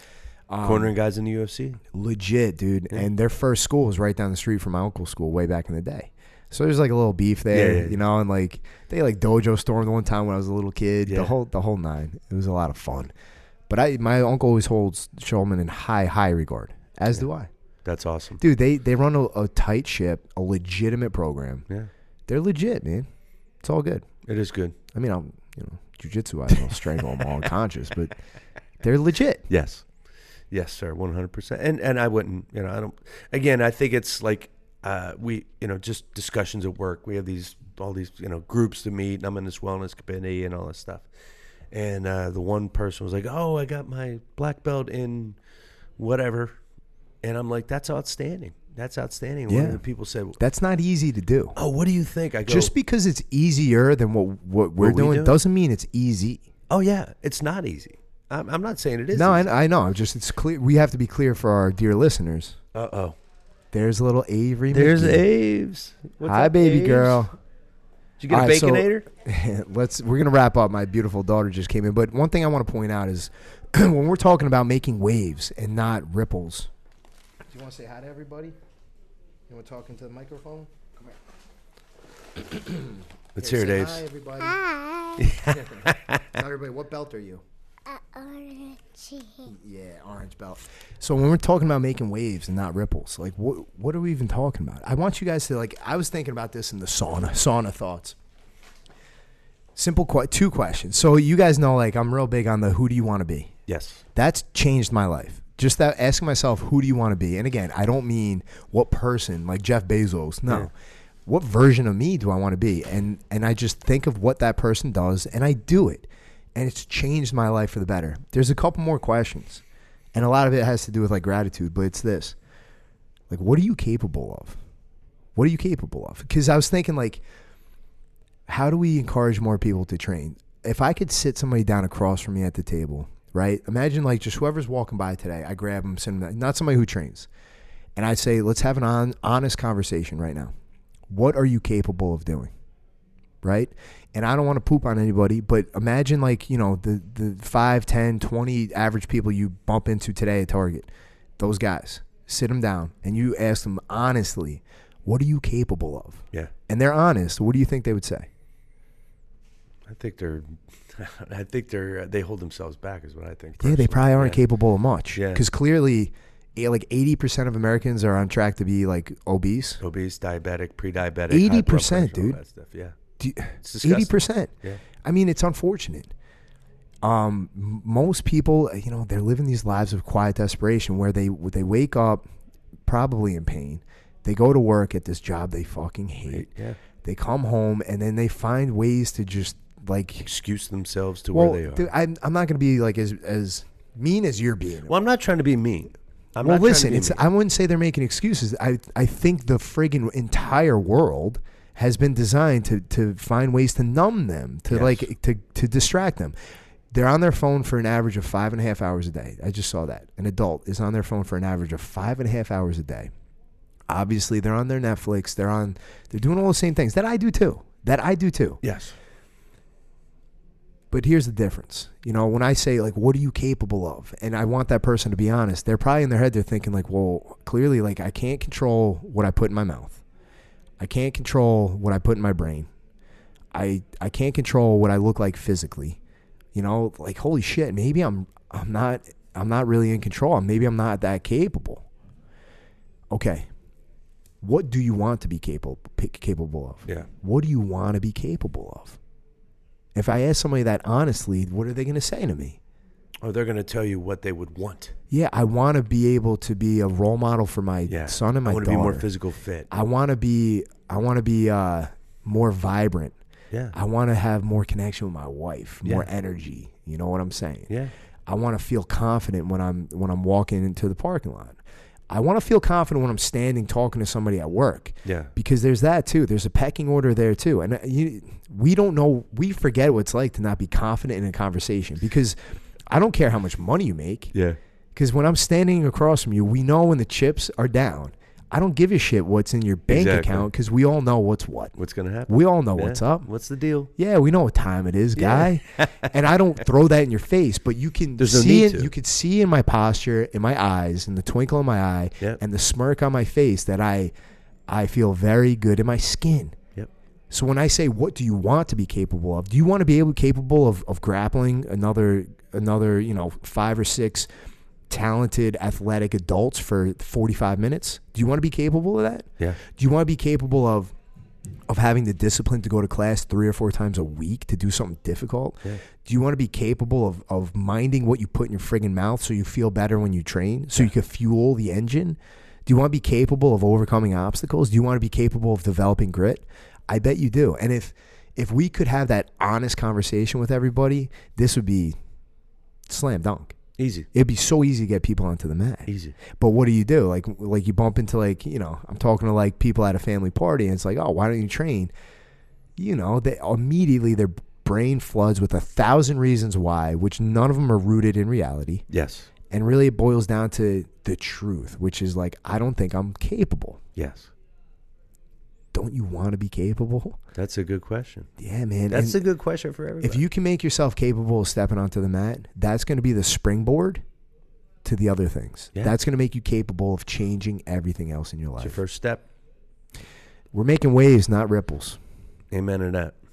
Um, Cornering guys in the UFC. legit, dude. Yeah. And their first school was right down the street from my uncle's school way back in the day. So there's like a little beef there, Yeah, yeah, you know, and like they like dojo stormed one time when I was a little kid. Yeah. The whole the whole nine. It was a lot of fun. But I my uncle always holds Shulman in high high regard, as do I. That's awesome. Dude, they they run a, a tight ship, a legitimate program. Yeah, They're legit, man. It's all good. it is good. I mean, I'm you know jujitsu, I will strangle them all unconscious, but they're legit. Yes, yes, sir, one hundred percent. And and I wouldn't, you know, I don't. Again, I think it's like uh, we, you know, just discussions at work. We have these all these you know groups to meet, and I'm in this wellness committee and all this stuff. And uh, the one person was like, "Oh, I got my black belt in whatever," and I'm like, "That's outstanding. That's outstanding." One Yeah. of the people said, That's not easy to do. "Oh, what do you think?" I go, Just because it's easier than what what we're What we doing do? doesn't mean it's easy. "Oh yeah, it's not easy." I'm, I'm not saying it is. no, I, I know. I'm Just it's clear. We have to be clear for our dear listeners. Uh oh. There's little Avery. There's McGee. Aves. What's Hi, up, baby Aves? girl. Did you get All a right, so- baconator? Let's. We're gonna wrap up. My beautiful daughter just came in, but one thing I want to point out is when we're talking about making waves and not ripples. Do you want to say hi to everybody? You want to talk into the microphone? Come here. Let's hear it, Aves. everybody. Hi. Tell everybody what belt are you? Uh, orangey. Yeah, orange belt. So when we're talking about making waves and not ripples, like what what are we even talking about? I want you guys to like. I was thinking about this in the sauna. Sauna thoughts. Simple, qu- two questions. So you guys know, like, I'm real big on the who do you want to be. Yes. That's changed my life. Just that asking myself, who do you want to be? And again, I don't mean what person, like Jeff Bezos. No. Yeah. What version of me do I want to be? And and I just think of what that person does and I do it. And it's changed my life for the better. There's a couple more questions. And a lot of it has to do with like gratitude, but it's this. Like what are you capable of? What are you capable of? Cuz I was thinking like how do we encourage more people to train? If I could sit somebody down across from me at the table, right? Imagine like just whoever's walking by today, I grab them, send them, not somebody who trains. And I'd say, let's have an on, honest conversation right now. What are you capable of doing? Right? And I don't want to poop on anybody, but imagine like, you know, the, the 5, 10, 20 average people you bump into today at Target, those guys, sit them down and you ask them honestly, what are you capable of? Yeah. And they're honest. What do you think they would say? I think they're. I think they're. uh, They hold themselves back, is what I think. Yeah, they personally. probably aren't Yeah. capable of much. Yeah. Because clearly, eh, like eighty percent of Americans are on track to be like obese. Obese, diabetic, pre-diabetic. high blood 80%, pressure, all dude. that stuff, Yeah. It's Eighty disgusting. percent. Yeah. I mean, it's unfortunate. Um, m- most people, eh, you know, they're living these lives of quiet desperation where they they wake up probably in pain. They go to work at this job they fucking hate. Yeah. They come home and then they find ways to just like. Excuse themselves to Well, where they are. dude, I'm I'm not gonna be like as as mean as you're being. well, I'm not trying to be mean. I'm well, not listen, trying to it's, be mean. I wouldn't say they're making excuses. I, I think the friggin' entire world has been designed to, to find ways to numb them, to Yes. like to, to distract them. They're on their phone for an average of five and a half hours a day. I just saw that. An adult is on their phone for an average of five and a half hours a day. Obviously, they're on their Netflix. They're on. They're doing all the same things that I do too. That I do too. yes. But here's the difference. You know, when I say like, what are you capable of? And I want that person to be honest. They're probably in their head. They're thinking like, well, clearly, like I can't control what I put in my mouth. I can't control what I put in my brain. I I can't control what I look like physically. You know, like holy shit, maybe I'm I'm not I'm not really in control. Maybe I'm not that capable. Okay. What do you want to be capable capable of? Yeah. What do you want to be capable of? If I ask somebody that honestly, what are they going to say to me? Or Oh, they're going to tell you what they would want. Yeah, I want to be able to be a role model for my Yeah. son and my I daughter. to be more physical fit. I want to be I want to be uh, more vibrant. yeah. I want to have more connection with my wife, more Yeah. energy. You know what I'm saying? yeah. I want to feel confident when I'm when I'm walking into the parking lot. I want to feel confident when I'm standing talking to somebody at work. Yeah. Because there's that too. There's a pecking order there too. And uh, you, we don't know we forget what it's like to not be confident in a conversation because I don't care how much money you make. Yeah. Because when I'm standing across from you, we know when the chips are down. I don't give a shit what's in your bank account 'cause Exactly. account because we all know what's what. What's going to happen? We all know Yeah. what's up. What's the deal? Yeah, we know what time it is, guy. and I don't throw that in your face, but you can There's no see need it. to. You could see in my posture, in my eyes, in the twinkle in my eye, Yep. and the smirk on my face that I, I feel very good in my skin. Yep. So when I say, "What do you want to be capable of?" Do you want to be able capable of of grappling another another you know five or six talented athletic adults for 45 minutes? Do you want to be capable of that? Yeah. Do you want to be capable of of having the discipline to go to class three or four times a week to do something difficult? Yeah. Do you want to be capable of of minding what you put in your friggin' mouth so you feel better when you train, so you can fuel the engine? Do you want to be capable of overcoming obstacles? Do you want to be capable of developing grit? I bet you do. And if if we could have that honest conversation with everybody, this would be slam dunk. Easy. It'd be so easy to get people onto the mat. Easy. But what do you do? Like like you bump into like, you know, I'm talking to like people at a family party and it's like, "Oh, why don't you train?" You know, they immediately their brain floods with a thousand reasons why, which none of them are rooted in reality. Yes. And really it boils down to the truth, which is like, I don't think I'm capable. Yes. Don't you want to be capable? That's a good question. Yeah, man. That's And a good question for everybody. if you can make yourself capable of stepping onto the mat, that's going to be the springboard to the other things. Yeah. That's going to make you capable of changing everything else in your life. it's your first step. We're making waves, not ripples. Amen to that.